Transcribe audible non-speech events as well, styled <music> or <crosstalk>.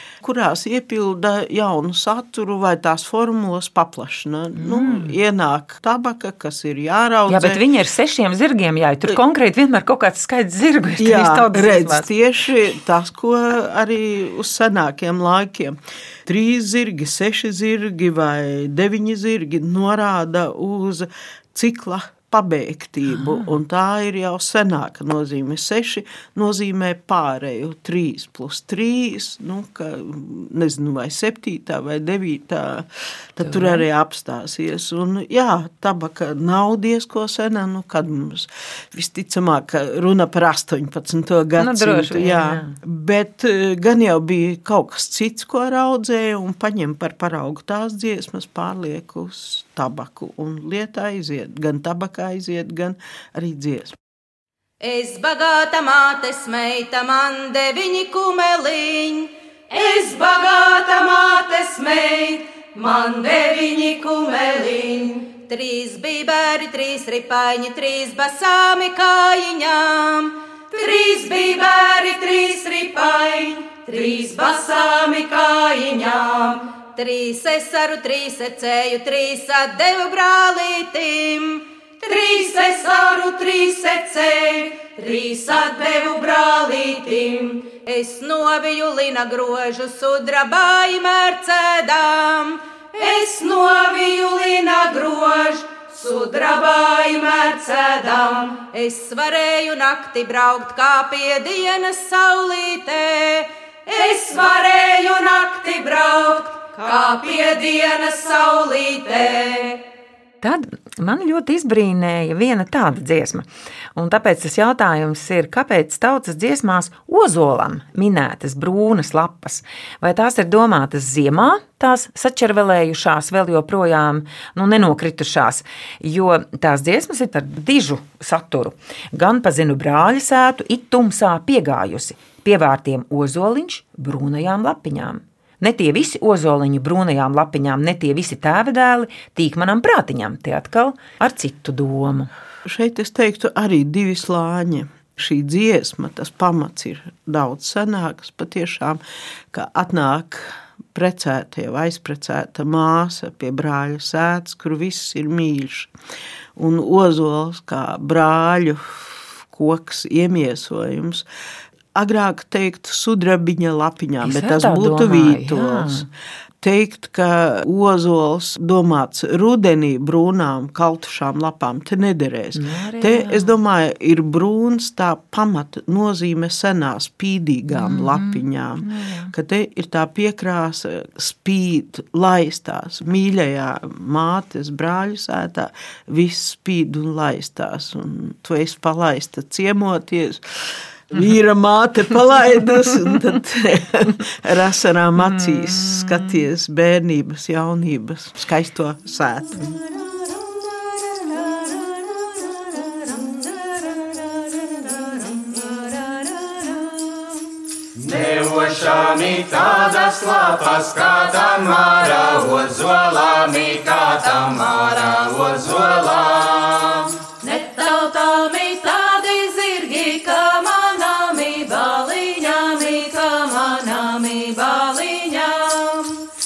kurās iepilda jaunu saturu vai tās formulas paplašina. Mm. Nu, ienāk tabaka, kas ir jāraudzē. Jā, bet viņi ir sešiem zirgiem, jā, tur konkrēti vienmēr kaut kāds skaits zirgu. ir Jā, redz, dziesmās. tieši tas, ko arī uz senākiem laikiem. Trīs zirgi, seši zirgi vai deviņi zirgi norāda uz cikla pabeigtību, un tā ir jau senāka nozīme. Seši nozīmē pārēju, trīs plus trīs, nu, ka, nezinu, vai septītā vai devītā, tad tur arī apstāsies. Un, jā, tabaka nav diezko sena, nu, kad mums visticamāk runa par 18. gadsimtu. droši vien, jā. jā. Bet eh, gan jau bija kaut kas cits, ko raudzēja, un paņem par paraugu tās dziesmas, pārliek uz tabaku, un lieta aiziet, gan tabaka aiziet, gan arī dziesma. Es bagāta mātes meita, man deviņi kumeliņi. Es bagāta mātes meita, man deviņi kumeliņi. Trīs bībēri, trīs ripaiņi, trīs basāmi kājiņām. Trīs bībēri, trīs ripaiņi, trīs basāmi kājiņām. Trīs esaru, trīs ecēju, trīs atdevu brālītim. Trīs esaru, trīs ecēju, trīs atdevu brālītim. Es noviju lina grožu sudrabāju mērcēdām. Es noviju lina grožu sudrabāju mērcēdām. Es varēju nakti braukt kā pie dienas saulītē. Es varēju nakti braukt kā pie dienas saulītē. Tad man ļoti izbrīnēja viena tāda dziesma. Un tāpēc tas jautājums ir, kāpēc tautas dziesmās ozolam minētas brūnas lapas? Vai tās ir domātas ziemā, tās sačervelējušās, vēl joprojām nu, nenokritušās, jo tās dziesmas ir ar dižu saturu. Gan pazinu brāļa sētu, it tumsā piegājusi, pievārtiem ozoliņš brūnajām lapiņām. Ne tie visi ozoliņi brūnajām lapiņām, ne tie visi tēvedēli tīk manam prātiņam, tie atkal ar citu domu. Šeit es teiktu arī divi slāņi. Šī dziesma, tas pamats ir daudz senāks, patiešām, ka atnāk precētie vai aizprecēta māsa pie brāļa sēdes, kur viss ir mīļš. Un ozols kā brāļu koks iemiesojums. Agrāk teikt sudrabiņa lapiņām, Es bet tas būtu domāju, vītols. jā. Teikt, ka ozols domāts rudenī brūnām, kaltušām lapām, te nederēs. arī Te, jā. es domāju, ir brūns tā pamata nozīme senās spīdīgām Mhm. lapiņām, ka te ir tā piekrāsa spīd, laistās. Mīļajā mātes brāļu sētā viss spīd un laistās, un tu esi palaista ciemoties vīra māte palaidusi, un tad <laughs> ar asarām acīs skaties bērnības, jaunības, skaisto sētu. Nevošami tāda slapa, kā tamara, ozola, mi kā tamara, ozola.